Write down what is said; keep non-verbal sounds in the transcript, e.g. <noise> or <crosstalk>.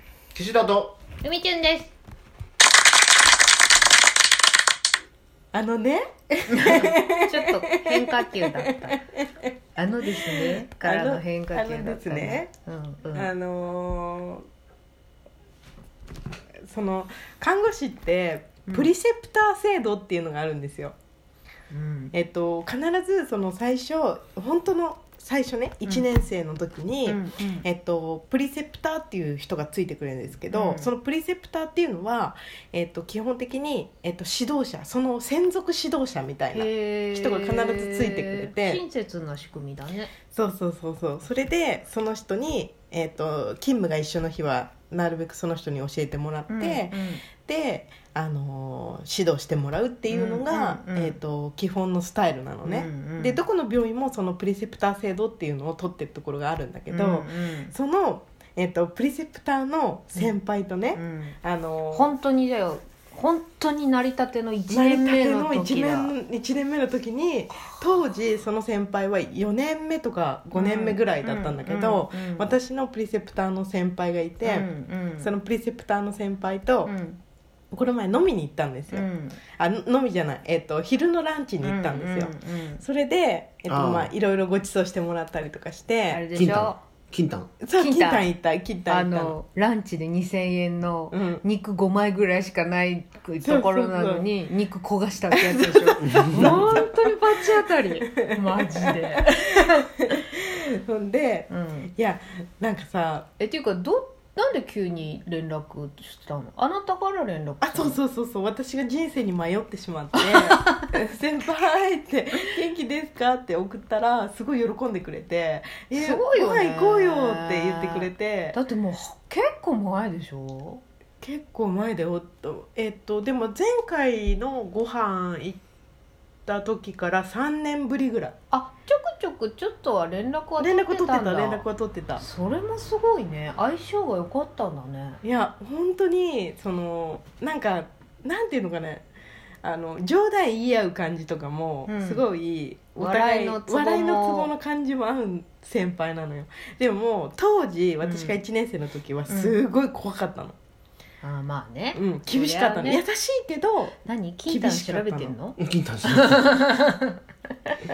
岸田と海ちゅんですあのねちょっと変化球だったあのですねからの変化球だあったのですねうんうんあのーその看護師ってうんプリセプター制度っていうのがあるんですよ、うんえっと必ずその最初本当の最初ねん1年生の時に、うんえっと、プリセプターっていう人がついてくれるんですけど、うんそのプリセプターっていうのは、えっと、基本的に、えっと、指導者その専属指導者みたいなへー人が必ずついてくれて親切な仕組みだねそうそうそうそうそれでその人に、えっと、勤務が一緒の日はなるべくその人に教えてもらって、で、あのー指導してもらうっていうのが、うんうんうんえっと基本のスタイルなのね。でどここの病院もそのプリセプター制度っていうのを取ってるところがあるんだけど、その、えっとプリセプターの先輩とね、あの本当にだよ本当に成り立ての1成り年立目てのの時1だ年 ,1 年目の時に当時その先輩は4年目とか5年目ぐらいだったんだけど、うんうんうん私のプリセプターの先輩がいて、うんうんそのプリセプターの先輩とう、んこの前飲みに行ったんですうよ、んあ飲みじゃない、えっと昼のランチに行ったんですよ、うんうんうんそれで、えっとあーまあ、いろいろご馳走してもらったりとかしあれてでし金ょ丹金丹そう金金丹丹行った金丹あ行ったののランチで2000円のうん肉5枚ぐらいしかないところなのに肉焦がしたってやつ <laughs> でしょ本当にバチ当たり <laughs> マジで、ほん <laughs> でうん、いやなんかさえっていうかどなんで急に連絡したのあなたから連絡あそうそうそうそう私が人生に迷ってしまって <laughs> 「先輩」って「元気ですか?」って送ったらすごい喜んでくれて「えすごいよねご飯行こうよ」って言ってくれてだってもう結構前でしょ結構前だよとえっとでも前回のご飯行った時から3年ぶりぐらいあちょくちょくちょっとは連絡は連絡を取取っっててたんだた連絡を取ってたそれもすごいね相性が良かったんだねいや本当にそのなんかなんていうのかねあの冗談言い合う感じとかもうんすごいお笑互いいのツボも笑いのツボの感じも合う先輩なのよでももう当時私が1年生の時はすごい怖かったの、あーまあね、うん厳しかったの、そりゃね優しいけど何金丹調べてんの金丹します